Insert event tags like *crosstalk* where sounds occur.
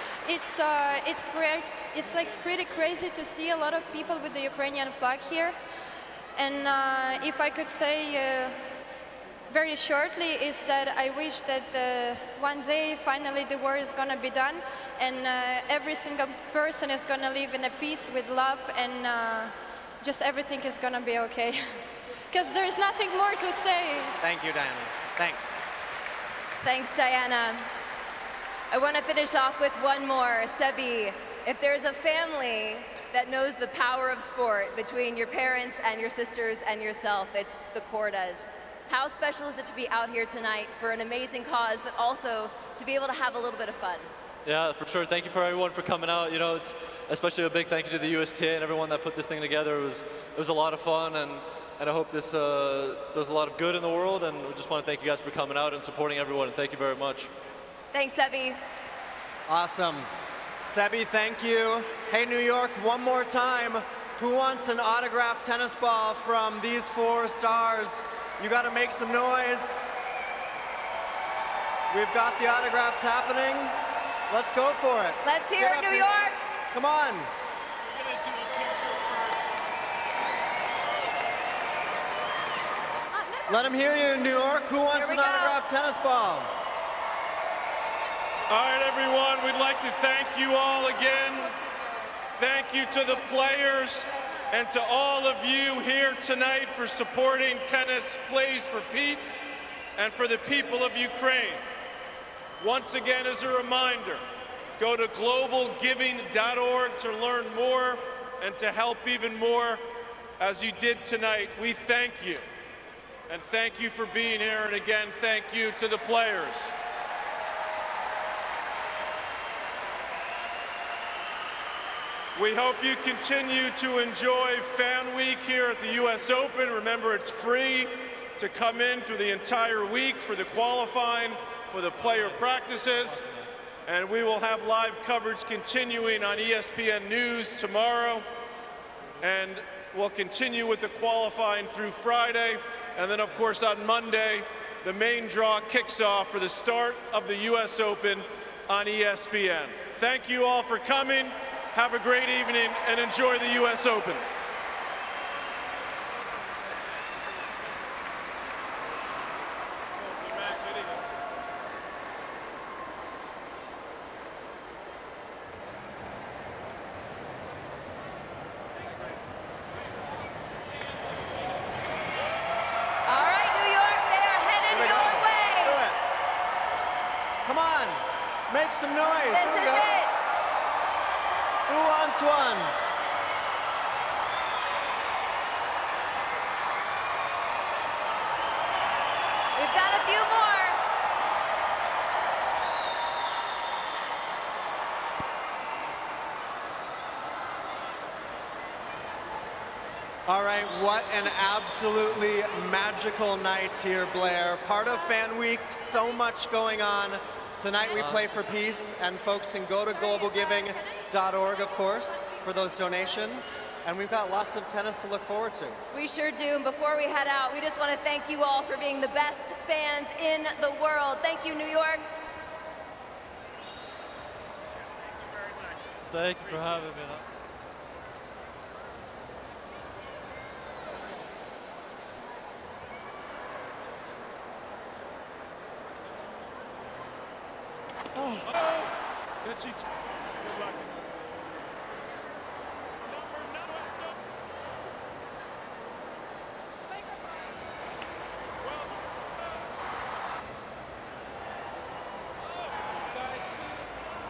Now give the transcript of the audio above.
it's uh, it's it's like pretty crazy to see a lot of people with the Ukrainian flag here. And uh, if I could say uh, very shortly is that I wish that uh, one day finally the war is going to be done and uh, every single person is going to live in a peace with love and uh, just everything is going to be okay. *laughs* Because there is nothing more to say. Thank you, Dayana. Thanks. Thanks, Dayana. I want to finish off with one more. Sebi, if there's a family that knows the power of sport between your parents and your sisters and yourself, it's the Kordas. How special is it to be out here tonight for an amazing cause, but also to be able to have a little bit of fun? Yeah, for sure. Thank you for everyone for coming out. You know, it's especially a big thank you to the USTA and everyone that put this thing together. It was it was a lot of fun, and and I hope this uh, does a lot of good in the world. And we just want to thank you guys for coming out and supporting everyone. And thank you very much. Thanks, Sebi. Awesome. Sebi, thank you. Hey, New York, one more time. Who wants an autographed tennis ball from these four stars? You got to make some noise. We've got the autographs happening. Let's go for it. Let's hear it, up New here. York. Come on. Let them hear you in New York. Who wants an go. autographed tennis ball? All right, everyone, we'd like to thank you all again. Thank you to the players and to all of you here tonight for supporting Tennis Plays for Peace and for the people of Ukraine. Once again, as a reminder, go to globalgiving.org to learn more and to help even more as you did tonight. We thank you. And thank you for being here. And again, thank you to the players. We hope you continue to enjoy Fan Week here at the US Open. Remember, it's free to come in through the entire week for the qualifying, for the player practices. And we will have live coverage continuing on ESPN News tomorrow. And we'll continue with the qualifying through Friday. And then, of course, on Monday, the main draw kicks off for the start of the US Open on ESPN. Thank you all for coming. Have a great evening and enjoy the US Open. All right, New York, they are headed Here we your go. way. Do it. Come on. Make some noise. This Here we is go. it. Who wants one? We've got a few more. All right, what an absolutely magical night here, Blair. Part of Fan Week, so much going on. Tonight we play for peace, and folks can go to globalgiving.org, of course, for those donations. And we've got lots of tennis to look forward to. We sure do. And before we head out, we just want to thank you all for being the best fans in the world. Thank you, New York. Thank you very much. Thank you for having me. Good she